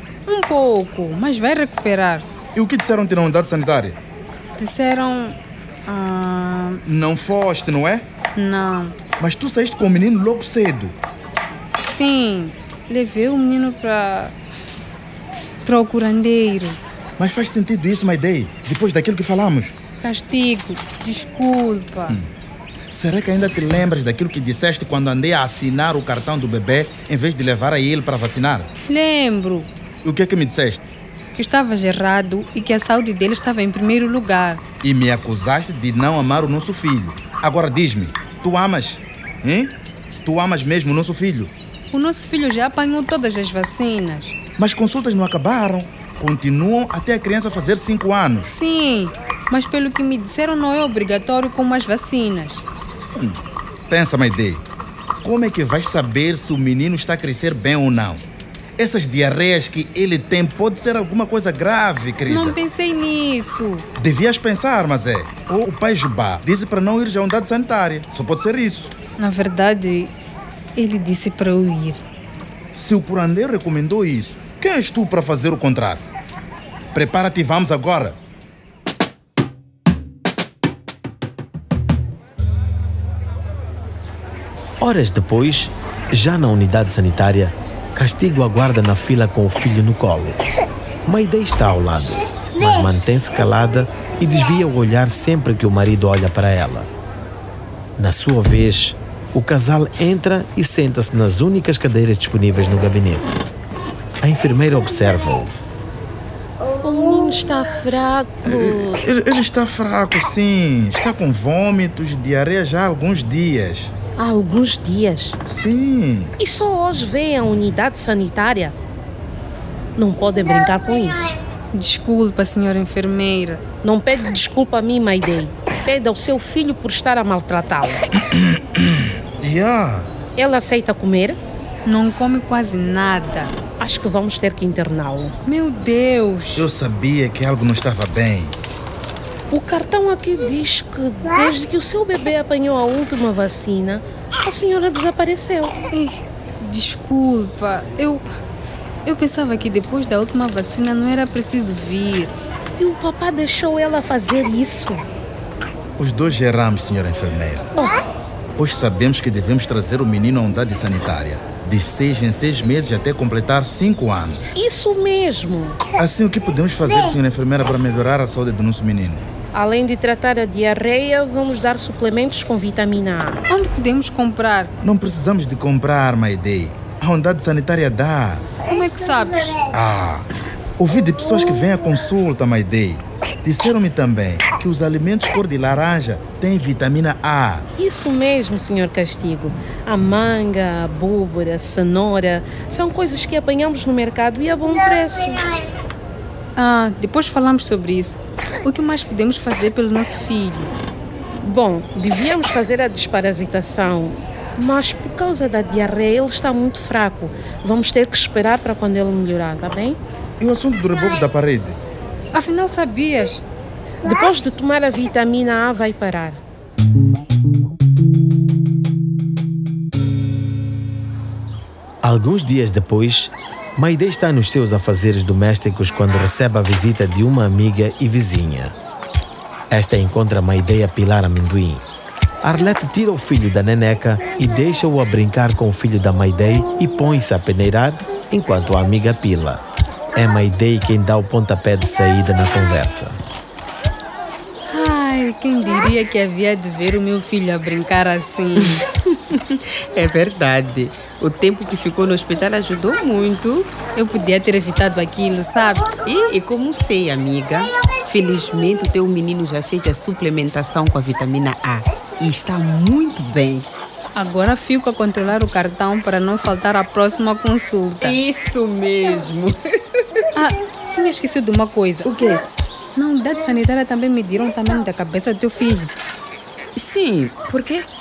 Um pouco, mas vai recuperar. E o que disseram-te na unidade sanitária? Disseram. Ah, Não foste, não é? não. Mas tu saíste com o menino logo cedo. Sim, levei o menino para. para o curandeiro. Mas faz sentido isso, Maidei, depois daquilo que falamos. Castigo, desculpa. Será que ainda te lembras daquilo que disseste quando andei a assinar o cartão do bebê em vez de levar a ele para vacinar? Lembro E o que é que me disseste? que estavas errado e que a saúde dele estava em primeiro lugar. E me acusaste de não amar o nosso filho. Agora diz-me, tu amas? Hein? Tu amas mesmo o nosso filho? O nosso filho já apanhou todas as vacinas. Mas consultas não acabaram. Continuam até a criança fazer 5 anos. Sim, mas pelo que me disseram, não é obrigatório como as vacinas. Pensa, Maidei. Como é que vais saber se o menino está a crescer bem ou não? Essas diarreias que ele tem pode ser alguma coisa grave, querida. Não pensei nisso. Devias pensar, mas é. Ou o pai Jubá disse para não ir à unidade sanitária. Só pode ser isso. Na verdade, ele disse para eu ir. Se o curandeiro recomendou isso, quem és tu para fazer o contrário? Prepara-te e vamos agora. Horas depois, já na unidade sanitária, Castigo aguarda na fila com o filho no colo. Maidei está ao lado, mas mantém-se calada e desvia o olhar sempre que o marido olha para ela. Na sua vez, o casal entra e senta-se nas únicas cadeiras disponíveis no gabinete. A enfermeira observa-o. O menino está fraco. Ele, ele está fraco, sim. Está com vômitos, diarreia já há alguns dias. Há alguns dias. Sim. E só hoje veio a unidade sanitária. Não podem brincar com isso. Desculpa, senhora enfermeira. Não pede desculpa a mim, Maidei. Pede ao seu filho por estar a maltratá-lo. Yeah. Ele aceita comer? Não come quase nada. Acho que vamos ter que interná-lo. Meu Deus! Eu sabia que algo não estava bem. O cartão aqui diz que desde que o seu bebê apanhou a última vacina, a senhora desapareceu. Ei, desculpa, eu. Eu pensava que depois da última vacina não era preciso vir. E o papá deixou ela fazer isso. Os dois geramos, senhora enfermeira. Pois sabemos que devemos trazer o menino à unidade sanitária. De seis em seis meses até completar cinco anos. Isso mesmo. Assim, o que podemos fazer, senhora enfermeira, para melhorar a saúde do nosso menino? Além de tratar a diarreia, vamos dar suplementos com vitamina A. Onde podemos comprar? Não precisamos de comprar, Maidei. A unidade sanitária dá. Como é que sabes? Ah, ouvi de pessoas que vêm à consulta, Maidei. Disseram-me também que os alimentos cor de laranja têm vitamina A. Isso mesmo, senhor Castigo. A manga, a abóbora, a cenoura são coisas que apanhamos no mercado e a bom preço. Ah, depois falamos sobre isso. O que mais podemos fazer pelo nosso filho? Bom, devíamos fazer a desparasitação, mas por causa da diarreia ele está muito fraco. Vamos ter que esperar para quando ele melhorar, tá bem? E o assunto do reboco da parede? Afinal, sabias? Depois de tomar a vitamina A, vai parar. Alguns dias depois, Maide está nos seus afazeres domésticos quando recebe a visita de uma amiga e vizinha. Esta encontra Maide a pilar amendoim. Arlete tira o filho da neneca e deixa-o a brincar com o filho da Maidei e põe-se a peneirar enquanto a amiga pila. É Maidei quem dá o pontapé de saída na conversa. Ai, quem diria que havia de ver o meu filho a brincar assim? É verdade. O tempo que ficou no hospital ajudou muito. Eu podia ter evitado aquilo, sabe? E, e como sei, amiga, felizmente o teu menino já fez a suplementação com a vitamina A e está muito bem. Agora fico a controlar o cartão para não faltar à próxima consulta. Isso mesmo. Ah, tinha esquecido uma coisa. O quê? Na unidade sanitária também mediram o tamanho da cabeça do teu filho. Sim, por quê?